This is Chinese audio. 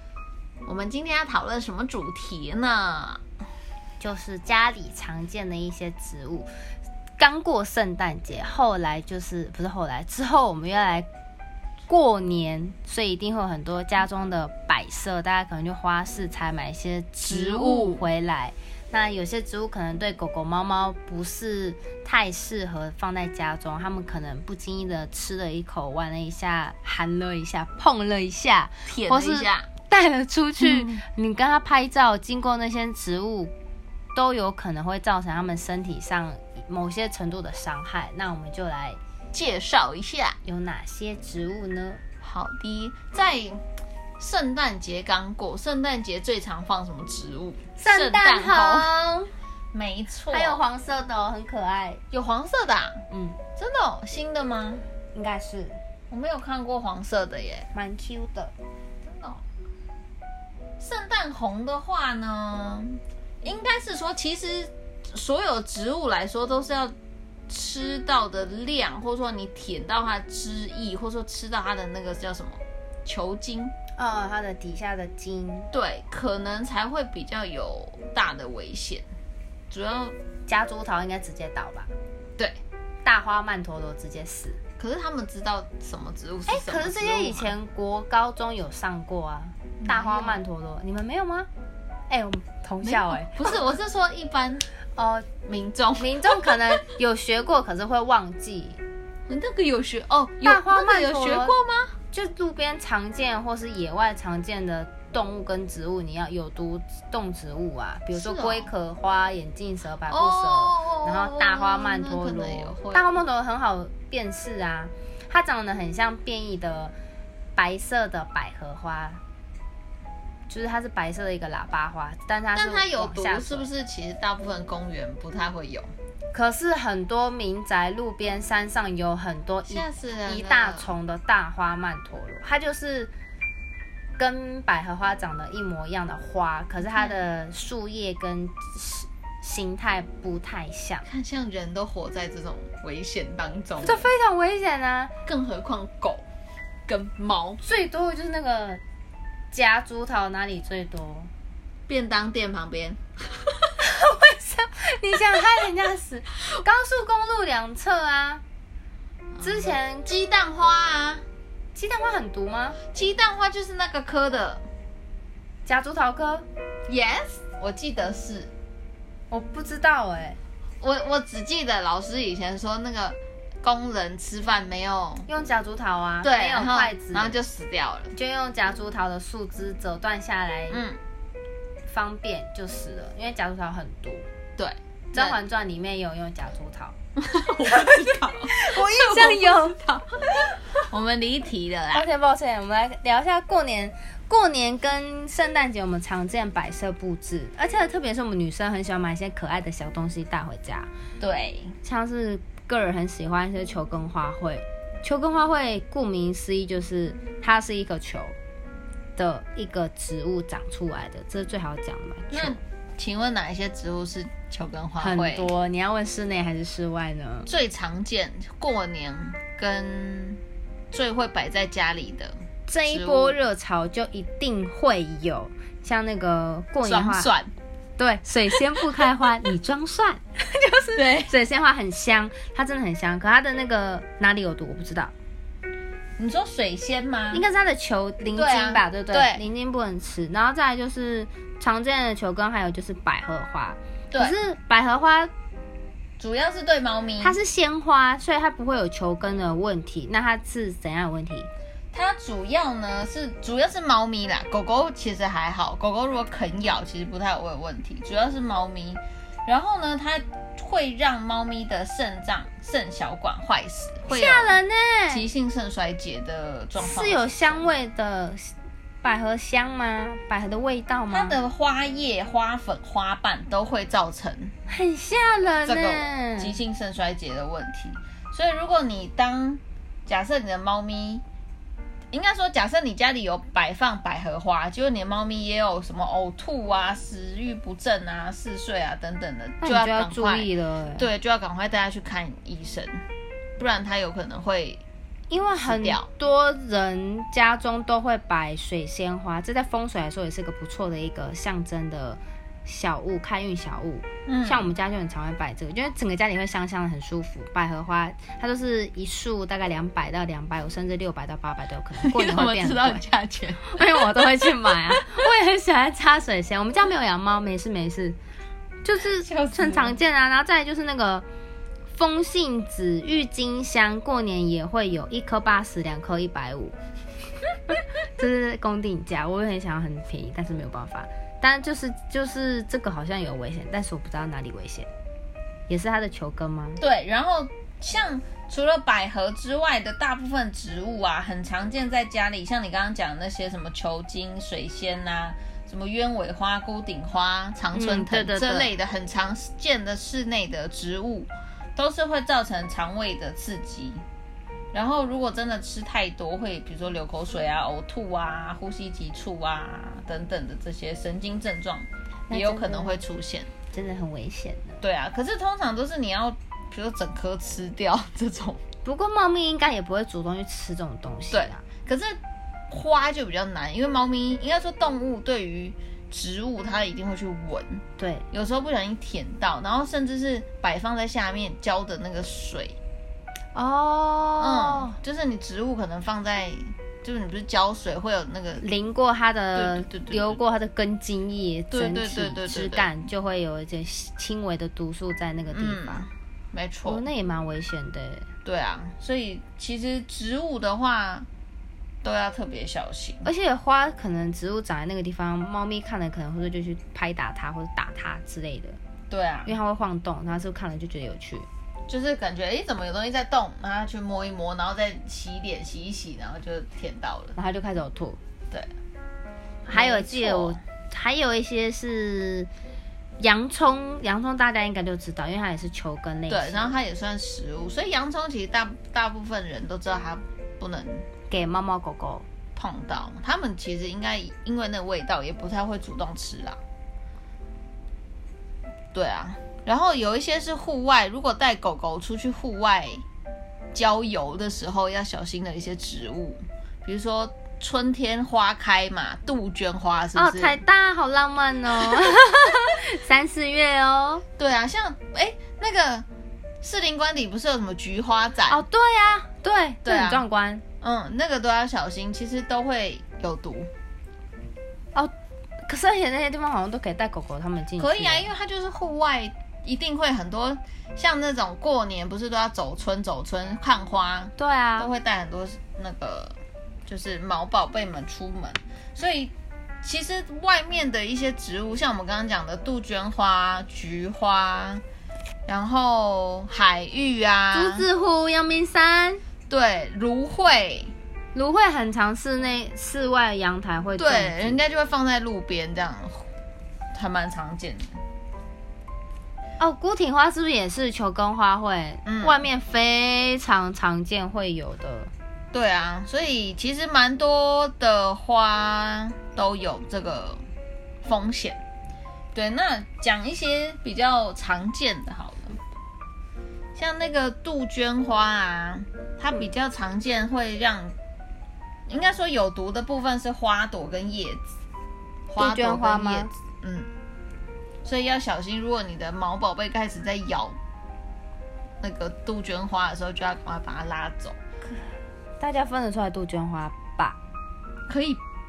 我们今天要讨论什么主题呢？就是家里常见的一些植物。刚过圣诞节，后来就是不是后来之后，我们又来过年，所以一定会有很多家中的摆设，大家可能就花市采买一些植物回来。那有些植物可能对狗狗、猫猫不是太适合放在家中，它们可能不经意的吃了一口，玩了一下，含了一下，碰了一下，舔了一下，带了出去，你跟它拍照，经过那些植物，都有可能会造成它们身体上某些程度的伤害。那我们就来介绍一下。有哪些植物呢？好的，在圣诞节刚过，圣诞节最常放什么植物？猴。红，没错，还有黄色的、哦，很可爱。有黄色的、啊，嗯，真的、哦、新的吗？应该是我没有看过黄色的耶，蛮 Q 的。真的哦、圣诞红的话呢，应该是说，其实所有植物来说都是要吃到的量，或者说你舔到它的汁液，或者说吃到它的那个叫什么球茎，呃，它的底下的茎，对，可能才会比较有大的危险。主要夹竹桃应该直接倒吧？对，大花曼陀罗直接死。可是他们知道什么植物是哎、什么可是这些以前国高中有上过啊，大花曼陀罗，你们没有吗？哎、我们同植物校吗哎、不是，我是说一般哦，民 众，民众可能有学过，可是会忘记。你那个有学哦，有大花那个曼有陀学罗过吗？就路边常见或是野外常见的动物跟植物，你要有毒动植物啊，比如说是哦龟壳花、眼镜蛇、百步蛇，哦然后大花曼那陀可能也会罗。大花曼陀罗很好辨识啊，它长得很像变异的白色的百合花。就是它是白色的一个喇叭花，但它是但它有毒往下，是不是？其实大部分公园不太会有，可是很多民宅、路边、山上有很多一吓死人了！一大丛的大花曼陀罗，它就是跟百合花长得一模一样的花，可是它的树叶跟形形态不太像，看像人都活在这种危险当中，这非常危险啊！更何况狗跟猫。最多的就是那个夹竹桃哪里最多？便当店旁边，你想害人家 死？高速公路两侧啊，之前鸡蛋花啊，鸡蛋花很毒吗？鸡蛋花就是那个科的夹竹桃科，yes，我记得是，我不知道哎、我我只记得老师以前说那个工人吃饭没有用夹竹桃啊，对，没有然后筷子，然后就死掉了，就用夹竹桃的树枝折断下来，嗯，方便就死了，因为夹竹桃很毒。对， 《甄嬛传》里面也有用夹竹桃，我不知道，我印象有。 我们离题了啦 抱，歉抱歉，我们来聊一下过年。过年跟圣诞节我们常见摆设布置，而且特别是我们女生很喜欢买一些可爱的小东西带回家，对，像是个人很喜欢一些球根花卉。球根花卉顾名思义就是它是一个球的一个植物长出来的，这是最好讲的嘛。球那请问哪一些植物是球根花很卉？多，你要问室内还是室外呢？最常见过年跟最会摆在家里的这一波热潮就一定会有，像那个过年装花，蒜，对，水仙不开花，你装蒜。 对，水仙花很香，它真的很香，可它的那个哪里有毒我不知道，你说水仙吗？应该是它的球鳞对啊茎吧，对不对？对鳞茎不能吃。然后再来就是常见的球根，还有就是百合花。对可是百合花主要是对猫咪，它是鲜花，所以它不会有球根的问题。那它是怎样的问题？它主要呢是主要是猫咪啦，狗狗其实还好，狗狗如果啃咬其实不太会有问题，主要是猫咪。然后呢，它会让猫咪的肾脏、肾小管坏死，会有吓人呢、急性肾衰竭的状况。是有香味的百合香吗？百合的味道吗？它的花叶、花粉、花瓣都会造成很吓人这呢、嗯个急性肾衰竭的问题。所以，如果你当假设你的猫咪应该说，假设你家里有摆放百合花，结果你的猫咪也有什么呕吐啊、食欲不振啊、嗜睡啊等等的，那你要就要赶注快意了、欸。，对，就要赶快带它去看医生，不然它有可能会因为很死掉多人家中都会摆水仙花，这在风水来说也是个不错的一个象征的小物，开运小物。嗯像我们家就很常会摆这个，因为整个家里会香香的，很舒服。百合花它就是一束大概两百到两百五，甚至六百到八百都有可能。过你 怎年会么变知很道贵，价钱？因为我都会去买啊。 我也很喜欢插水仙，我们家没有养猫，没事没事，就是笑死很常见啊。然后再来就是那个风信子、郁金香，过年也会有一颗八十，两颗一百五， 这是公定价。我也很想要很便宜，但是没有办法。但就是就是这个好像有危险，但是我不知道哪里危险，也是它的球根吗？对，然后像除了百合之外的大部分植物啊，很常见在家里，像你刚刚讲的那些什么球茎、水仙呐、什么鸢尾花、孤顶花、常春藤、嗯对对对这类的很常见的室内的植物，都是会造成肠胃的刺激。然后如果真的吃太多，会比如说流口水啊、呕吐啊、呼吸急促啊等等的这些神经症状，也有可能会出现。真的很危险的。对啊，可是通常都是你要，比如说整颗吃掉 这种。不过猫咪应该也不会主动去吃这种东西啊。可是花就比较难，因为猫咪应该说动物对于植物它一定会去闻，对，有时候不小心舔到，然后甚至是摆放在下面浇的那个水，哦嗯，，就是你植物可能放在，就是你不是浇水会有那个淋过它的对对对对，对流过它的根茎叶，对整对对对体对质对感就会有一些轻微的毒素在那个地方。没哦错，，那也蛮危险的耶。对啊，所以其实植物的话都要特别小心。而且花可能植物长在那个地方，猫咪看了可能会就去拍打它或者打它之类的，对啊因，为它会晃动，然后是不是看了就觉得有趣。就是感觉哎，诶怎么有东西在动？然后去摸一摸，然后再洗脸洗一洗，然后就舔到了。然后就开始呕吐。对，还有嗯没记得我错还有一些是洋葱，洋葱大家应该都知道，因为它也是球根类型。对，然后它也算食物，所以洋葱其实大大部分人都知道它不能给猫猫狗狗。碰到，他们其实应该因为那味道也不太会主动吃啦。对啊，然后有一些是户外，如果带狗狗出去户外郊游的时候要小心的一些植物，比如说春天花开嘛，杜鹃花是哦，不是？彩大好浪漫哦， 三四月哦。对啊，像哎、那个士林官邸不是有什么菊花仔？哦，对呀、啊，对，对这啊很壮观。嗯，那个都要小心，其实都会有毒。可是而且那些地方好像都可以带狗狗他们进去。可以啊，因为它就是户外，一定会很多像那种过年不是都要走村走村看花，都对啊，会带很多那个就是毛宝贝们出门，所以。其实外面的一些植物，像我们刚刚讲的杜鹃花、菊花，然后海芋朱啊，子湖、阳明山、对，芦荟，芦荟很常室内、室外阳台会种对，人家就会放在路边这样，还蛮常见的。哦，孤挺花是不是也是球根花卉？嗯外面非常常见会有的。对啊，所以其实蛮多的花都有这个风险。对，那讲一些比较常见的好了，像那个杜鹃花啊，它比较常见会让，应该说有毒的部分是花朵跟叶子，杜鹃朵花跟吗叶子，嗯，所以要小心，如果你的毛宝贝开始在咬那个杜鹃花的时候，就要赶快把它拉走。大家分得出来杜鹃花吧？可以